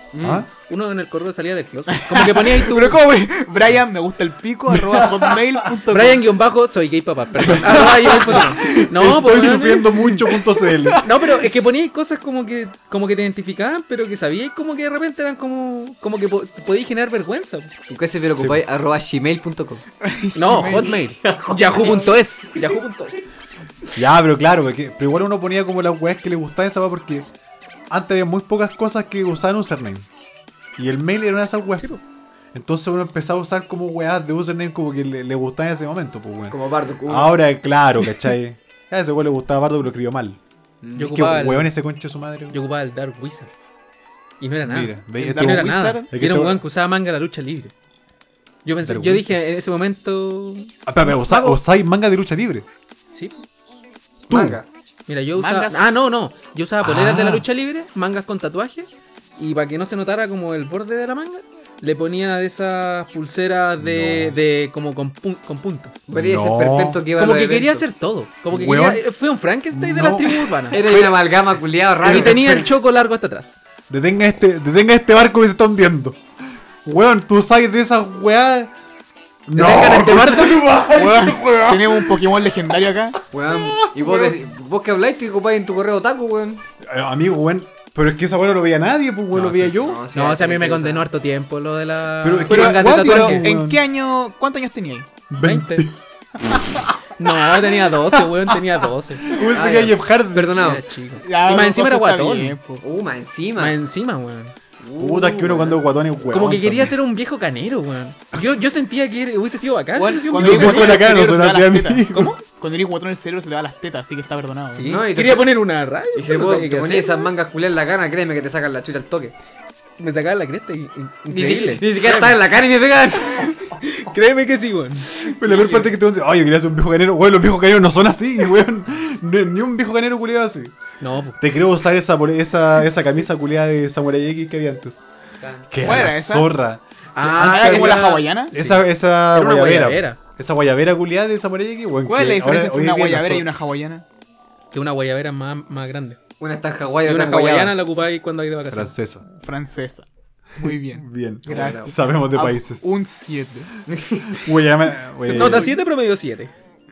¿Ah? Uno en el correo salía del closet. Como que ponía ahí tu... Pero ¿cómo? ve? Brian, me gusta el pico, arroba hotmail.com. Brian-bajo, soy gay papá, perdón. Ah, Arroba gmail.com. No, pues, Estoy weón, sufriendo mucho.cl. No, pero es que poníais cosas como que como que te identificaban, pero que sabíais como que de repente eran como como que po- podíais generar vergüenza. ¿Y qué se lo ocupáis? Arroba gmail.com. No, Hotmail. Yahoo.es. Yahoo.es. Ya, pero claro, porque, pero igual uno ponía como las weas que le gustaban esa wea porque antes había muy pocas cosas que usaban username. Y el mail era una de esas weas. Entonces uno empezaba a usar como weas de username como que le, le gustaban en ese momento, pues weón. Como Bardo. como- Ahora, claro, ¿cachai? A ese weón le gustaba Bardo, pero lo escribió mal. Yo Es que ocupaba, el, weón ese conche su madre. weón. yo ocupaba el Dark Wizard. Y no era nada. Mira, ve, El este no Dark era weón- nada. Wizard. Es que Era este- un weón que usaba manga a la lucha libre. Yo pensé, Dark yo Wizard. dije en ese momento. Ah, espera, espera, usa- Mago. usáis manga de lucha libre. Sí. Tú. Manga. Mira, yo usaba. Mangas. Ah, no, no. Yo usaba poleras Ah. de la lucha libre, mangas con tatuajes. Y para que no se notara como el borde de la manga, le ponía de esas pulseras de. No. de como con, pun- con puntas. Podría ser No. perfecto que iba a Como los que quería eventos. hacer todo. Como que Weón. quería. Fue un Frankenstein de No. la tribu urbana. Era una amalgama culiado raro. Y tenía el choco largo hasta atrás. Detenga este, detenga este barco que se está hundiendo. Weón, tú usáis de esas weas. No, Detengan este barco. conche tu madre. Weón, tenemos un Pokémon legendario acá. Weón, Ah, y vos, dec- vos que habláis, tú ocupáis en tu correo otaku, weón. Eh, Amigo, weón. Pero es que esa weá no lo veía nadie, pues weón, No, lo veía sí, yo. No, o sea, a mí me condenó condenó harto tiempo lo de la. Pero es que- Pero Pero, de what, Pero, tatuaje. weón. ¿en qué año? ¿Cuántos años teníais? 20. 20. no, tenía 12, weón, tenía 12. Uy, Ah, seguía ya. Jeff Hardy. Perdonado. Era chico. Ya, y más no, encima era eso está guatón. bien, po. Uh, más encima. Más encima, weón. Puta, es que uno cuando es guatón es weón. Como que quería también. ser un viejo canero, weón. Yo, yo sentía que era- hubiese sido bacán. Weón, hubiese sido un Cuando Yo eres viejo encuentro guatón la en el cara, no cerebro se suena te da así las a mí. tetas. ¿Cómo? Cuando eres guatón en el cerebro se le va las tetas, así que está perdonado. Sí, No, y te quería sa- poner una radio. Y si te, no puedo- te sabía qué ponías hacer. esas mangas culiadas en la gana, créeme que te sacan la chucha al toque. Me sacaba la cresta. y- y- Ni, si- Increíble. ni siquiera estaba en la cara y me pegan. Créeme que sí, weón. Pero la peor parte es que te dicen, ay, yo quería ser un viejo canero. Weón, los viejos caneros no son así, weón. Ni, ni un viejo canero culiado así. No, po. Te creo usar esa, pole- esa, esa camisa culiada de Samurai X que había antes. Que ¿Cuál era la era esa? zorra. Ah, era como la esa- hawaiana. Esa, esa Era una guayabera. guayabera. Esa guayabera culiada de Samurai X, weón. ¿Cuál es que la ahora- diferencia entre hoy una en día la guayabera y zorra- una hawaiana? Que una guayabera más, más grande. Una está en Y Hawái, una otra en hawaiana Guayana. la ocupáis cuando hay de vacaciones. Francesa. Francesa. Muy bien. Bien. Gracias. Sabemos de Ah, países. Un 7. Guayama. güey, Nota 7, promedio 7.